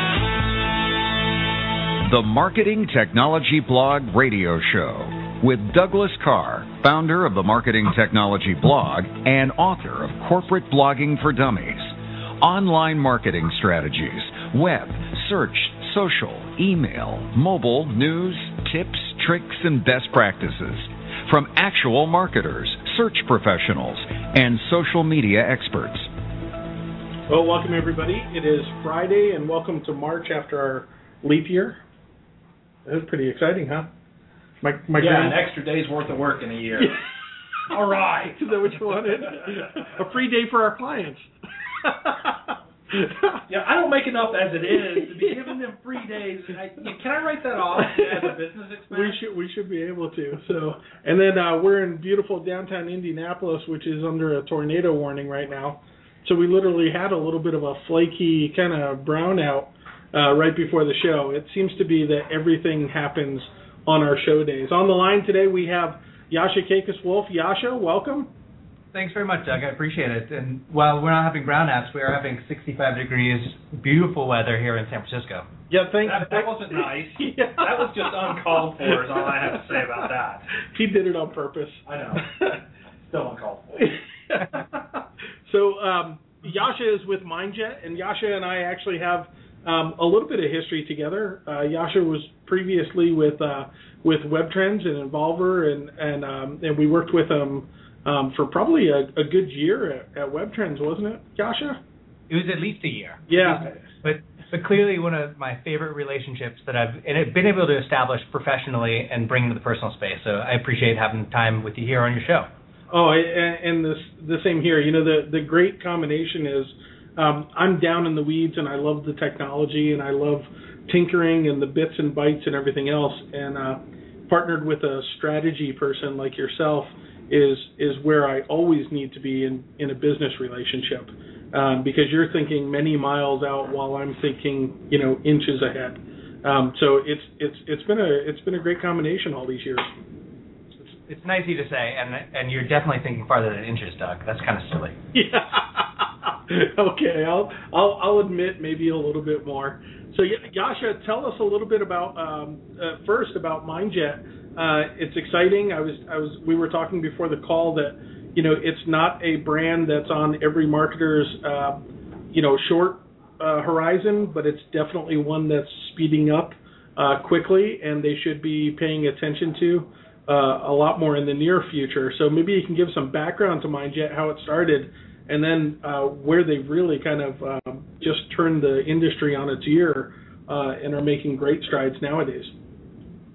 The Marketing Technology Blog Radio Show with Douglas Karr, founder of the Marketing Technology Blog and author of Corporate Blogging for Dummies. Online marketing strategies, web, search, social, email, mobile, news, tips, tricks, and best practices from actual marketers, search professionals, and social media experts. Well, welcome everybody. It is Friday, and welcome to March after our leap year. That was pretty exciting, huh? My my yeah, grand- an extra day's worth of work in a year. All right. Is that what you wanted? A free day for our clients. Yeah, I don't make enough as it is to be giving them free days. I, can I write that off as a business expense? we should we should be able to. So, and then uh, we're in beautiful downtown Indianapolis, which is under a tornado warning right now. So we literally had a little bit of a flaky kind of brownout uh, right before the show. It seems to be that everything happens on our show days. On the line today we have Yasha Kakis Wolf. Jascha, welcome. Thanks very much, Doug. I appreciate it. And while we're not having brownouts, we are having 65 degrees, beautiful weather here in San Francisco. Yeah, thank. That, that wasn't nice. Yeah. That was just uncalled for. Is all I have to say about that. He did it on purpose. I know. Still uncalled for. so um, Jascha is with MindJet, and Jascha and I actually have um, a little bit of history together. Uh, Jascha was previously with uh, with WebTrends and Involver, and and um, and we worked with him um, for probably a, a good year at, at WebTrends, wasn't it, Jascha? It was at least a year. Yeah. But but clearly one of my favorite relationships that I've and I've been able to establish professionally and bring to the personal space. So I appreciate having time with you here on your show. Oh, and, and this the same here. You know, the the great combination is um, I'm down in the weeds, and I love the technology, and I love tinkering and the bits and bytes and everything else. And uh, partnered with a strategy person like yourself is is where I always need to be in in a business relationship um, because you're thinking many miles out while I'm thinking you know inches ahead. Um, so it's it's it's been a it's been a great combination all these years. It's, it's nice of you to say, and and you're definitely thinking farther than inches, Doug. That's kind of silly. Yeah. okay, I'll I'll I'll admit maybe a little bit more. So Jascha, tell us a little bit about um, uh, first about MindJet. Uh, it's exciting. I was I was we were talking before the call that you know it's not a brand that's on every marketer's uh, you know short uh, horizon, but it's definitely one that's speeding up uh, quickly, and they should be paying attention to uh, a lot more in the near future. So maybe you can give some background to MindJet, how it started, and then uh, where they've really kind of um, just turned the industry on its ear and are making great strides nowadays.